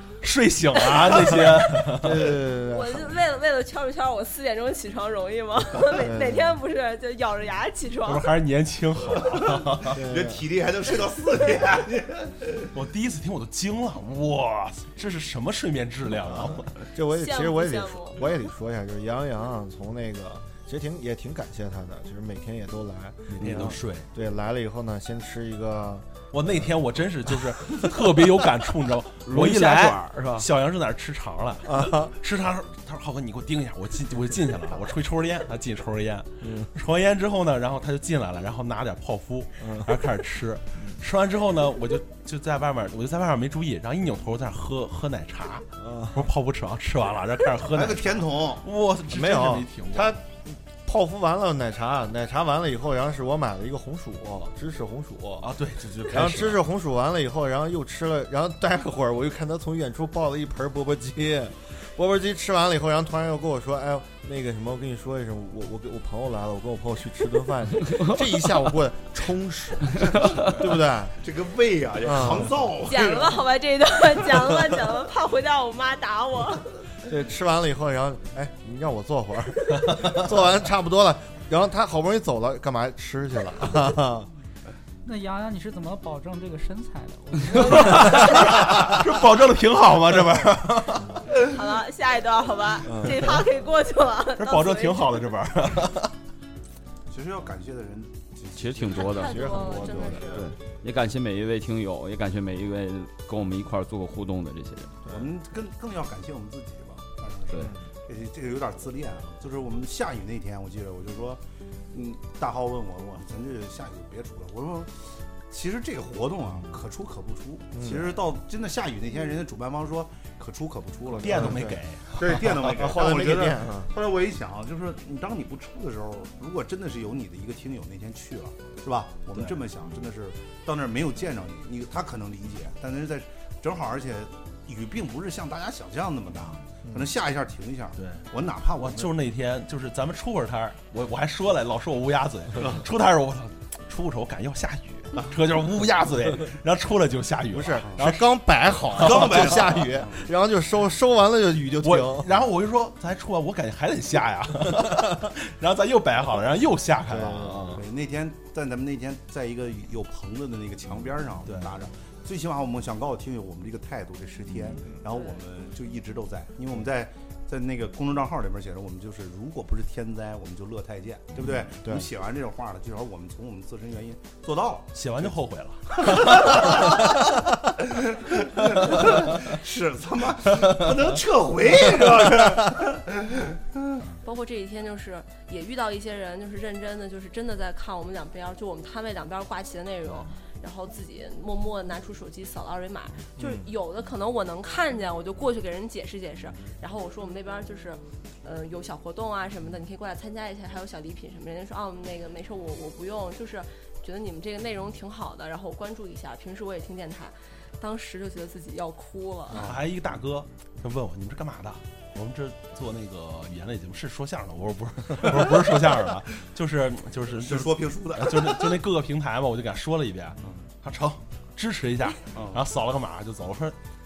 睡醒了啊那些，对对 对我对就为了为了圈儿不圈儿，我四点钟起床容易吗？每每天不是就咬着牙起 我说床，还是年轻好。对你对这体力还能睡到四点， 我第一次听我都惊了，哇，这是什么睡眠质量啊！这我也其羡实慕我也羡得慕说我也得说一下，就是杨洋从那个其实挺也挺感谢他的，就是每天也都来，那都睡。对来了以后呢，先吃一个，啊我那天我真是就是特别有感触，你 知道吗？我一来是吧？小杨是哪儿啊吃肠了？吃肠，他说浩哥你给我盯一下，我进我进去了，啊我出去抽根烟，他进去抽根烟，抽完烟之后呢，然后他就进来了，然后拿点泡芙，然后开始吃。吃完之后呢，我就就在外面，我就在外面没注意，然后一扭头在那儿喝喝奶茶，我说泡芙吃完吃完了，然后开始喝来奶个茶。甜筒。嗯哇，这没真有是没停过他泡芙完了奶茶，奶茶完了以后，然后是我买了一个红薯，芝士红薯。啊，对，就就然开后始芝了。士红薯完了以后，然后又吃了，然后待了会儿，我又看他从远处抱了一盆钵钵鸡，钵钵鸡吃完了以后，然后突然又跟我说：“哎，那个什么，我跟你说一声，我我跟我朋友来了，我跟我朋友去吃顿饭去。”这一下午过得充实， 对不对？这个胃啊，这抗造啊，剪了吧，好吧，这一段剪了吧，剪了吧，怕回家我妈打我。对，吃完了以后，然后哎，你让我坐会儿， 坐完差不多了，然后他好不容易走了，干嘛吃去了？那杨洋，你是怎么保证这个身材的？我觉这 保证的挺好吗？这玩意儿，好了，下一段好吧，这一趴可以过去了。这保证挺好的，这玩意儿。其实要感谢的人，其实挺多的太 其实很多多了，真的对是。也感谢每一位听友，也感谢每一位跟我们一块儿做过互动的这些人。我们更更要感谢我们自己吧。反正是对，这这个有点自恋啊。就是我们下雨那天，我记得我就说，嗯，大浩问我，我咱这下雨别出了。我说，其实这个活动啊，可出可不出。嗯其实到真的下雨那天，人家主办方说可出可不出了，电都没给，对，对电 都没给。 后来但我没觉给得电啊，后来我一想，就是你当你不出的时候，如果真的是有你的一个听友那天去了，是吧？我们对这么想，真的是到那儿没有见着你，你他可能理解，但是在正好，而且雨并不是像大家想象那么大，可能下一下停一下。嗯对。我哪怕我我们就是那天，就是咱们出会儿摊儿，我我还说来，老说我乌鸦嘴。出摊儿时候我操，出不出我感觉要下 雨，车就是乌鸦嘴，然后出来就下雨了。不是，然后是刚摆好， 刚摆好就下雨，然后就收，收完了就雨就停。我，然后我就说咱出来，啊我感觉还得下 呀。然后咱又摆好了，然后又下开了。啊对，那天但咱们那天在一个有棚子的那个墙边上，对拿着。最起码我们想告诉听友我们这个态度这十天，嗯然后我们就一直都在，因为我们在在那个公众账号里面写着，我们就是如果不是天灾，我们就乐太监，对不嗯对？我们写完这种话了，至少我们从我们自身原因做到 了。写完就后悔了，是他妈不能撤回，是吧？ 包括这几天就是也遇到一些人，就是认真的，就是真的在看我们两边儿，就我们摊位两边儿挂旗的内容，然后自己默默拿出手机扫了二维码，就是有的可能我能看见，我就过去给人解释解释，然后我说我们那边儿就是，呃，有小活动啊什么的，你可以过来参加一下，还有小礼品什么，人家说哦那个没事，我我不用，就是觉得你们这个内容挺好的，然后我关注一下，平时我也听电台，当时就觉得自己要哭了。还一个大哥就问我你们这干嘛的？我们这做那个语言类节目是说相声的，我说不是， 我说不是说相声的，就是就是就是说 评书的，就那就那各个平台嘛，我就给他说了一遍嗯，他成支持一下，嗯然后扫了个码就走了。我说